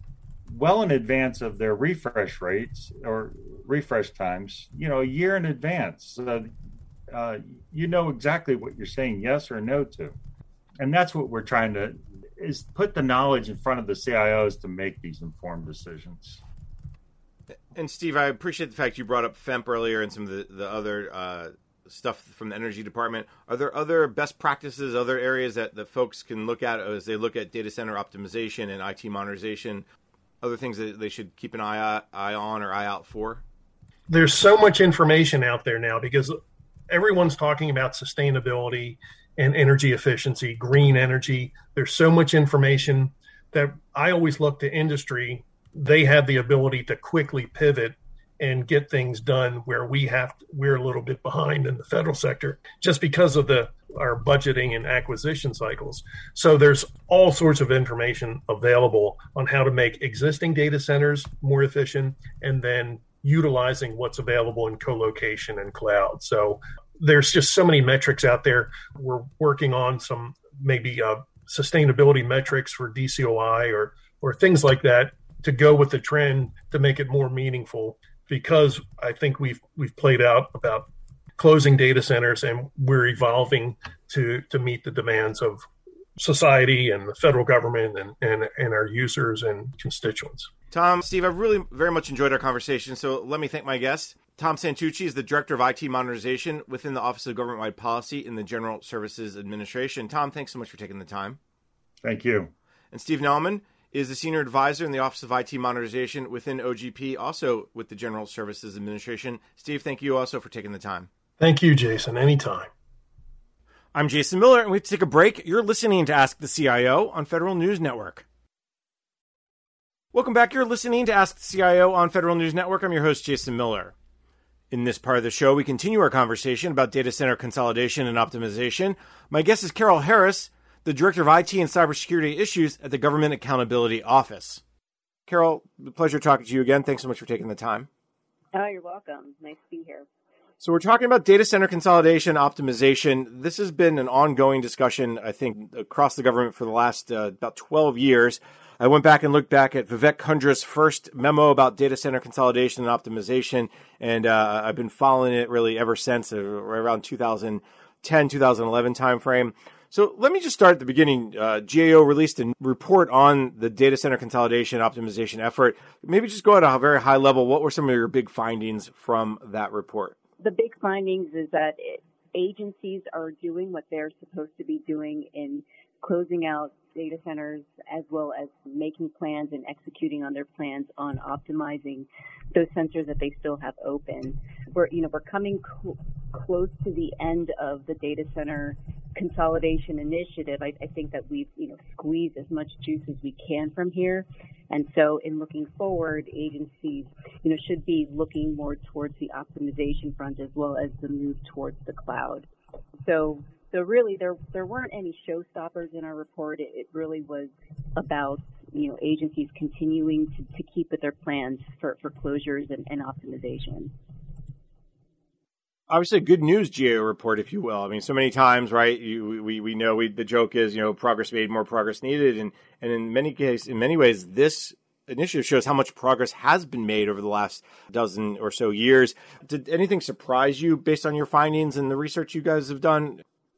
well in advance of their refresh rates or refresh times you know a year in advance. So uh, you know exactly what you're saying yes or no to. And that's what we're trying to is put the knowledge in front of the cios to make these informed decisions and steve i appreciate the fact you brought up femp earlier and some of the, the other uh, stuff from the energy department. Are there other best practices, other areas that, that folks can look at as they look at data center optimization and IT modernization? Other things that they should keep an eye, eye on or eye out for? There's so much information out there now because everyone's talking about sustainability and energy efficiency, green energy. There's so much information that I always look to industry. They have the ability to quickly pivot and get things done where we have to, we're a little bit behind in the federal sector just because of the our budgeting and acquisition cycles. So there's all sorts of information available on how to make existing data centers more efficient and then utilizing what's available in co-location and cloud. So there's just so many metrics out there. We're working on some maybe uh, sustainability metrics for DCOI or or things like that to go with the trend to make it more meaningful because I think we've we've played out about closing data centers and we're evolving to to meet the demands of society and the federal government and, and, and our users and constituents. Tom, Steve, I've really very much enjoyed our conversation. So let me thank my guest. Tom Santucci is the Director of IT Modernization within the Office of Government Wide Policy in the General Services Administration. Tom, thanks so much for taking the time. Thank you. And Steve Nauman is the senior advisor in the Office of IT Modernization within OGP, also with the General Services Administration. Steve, thank you also for taking the time. Thank you, Jason. Anytime. I'm Jason Miller, and we have to take a break. You're listening to Ask the CIO on Federal News Network. Welcome back. You're listening to Ask the CIO on Federal News Network. I'm your host, Jason Miller. In this part of the show, we continue our conversation about data center consolidation and optimization. My guest is Carol Harris, the Director of IT and Cybersecurity Issues at the Government Accountability Office. Carol, pleasure talking to you again. Thanks so much for taking the time. Oh, you're welcome. Nice to be here. So we're talking about data center consolidation, optimization. This has been an ongoing discussion, I think, across the government for the last uh, about 12 years. I went back and looked back at Vivek Kundra's first memo about data center consolidation and optimization, and uh, I've been following it really ever since, uh, around 2010, 2011 timeframe. So let me just start at the beginning. Uh, GAO released a report on the data center consolidation optimization effort. Maybe just go at a very high level. What were some of your big findings from that report? The big findings is that it, agencies are doing what they're supposed to be doing in closing out data centers as well as making plans and executing on their plans on optimizing those centers that they still have open. We're, you know, we're coming cl- close to the end of the data center consolidation initiative. I, I think that we've, you know, squeezed as much juice as we can from here. And so in looking forward, agencies, you know, should be looking more towards the optimization front as well as the move towards the cloud. So so really, there there weren't any showstoppers in our report. It, it really was about you know agencies continuing to, to keep with their plans for, for closures and, and optimization obviously good news GAO report, if you will. I mean, so many times, right? You, we we know we, the joke is you know progress made, more progress needed, and and in many cases, in many ways, this initiative shows how much progress has been made over the last dozen or so years. Did anything surprise you based on your findings and the research you guys have done?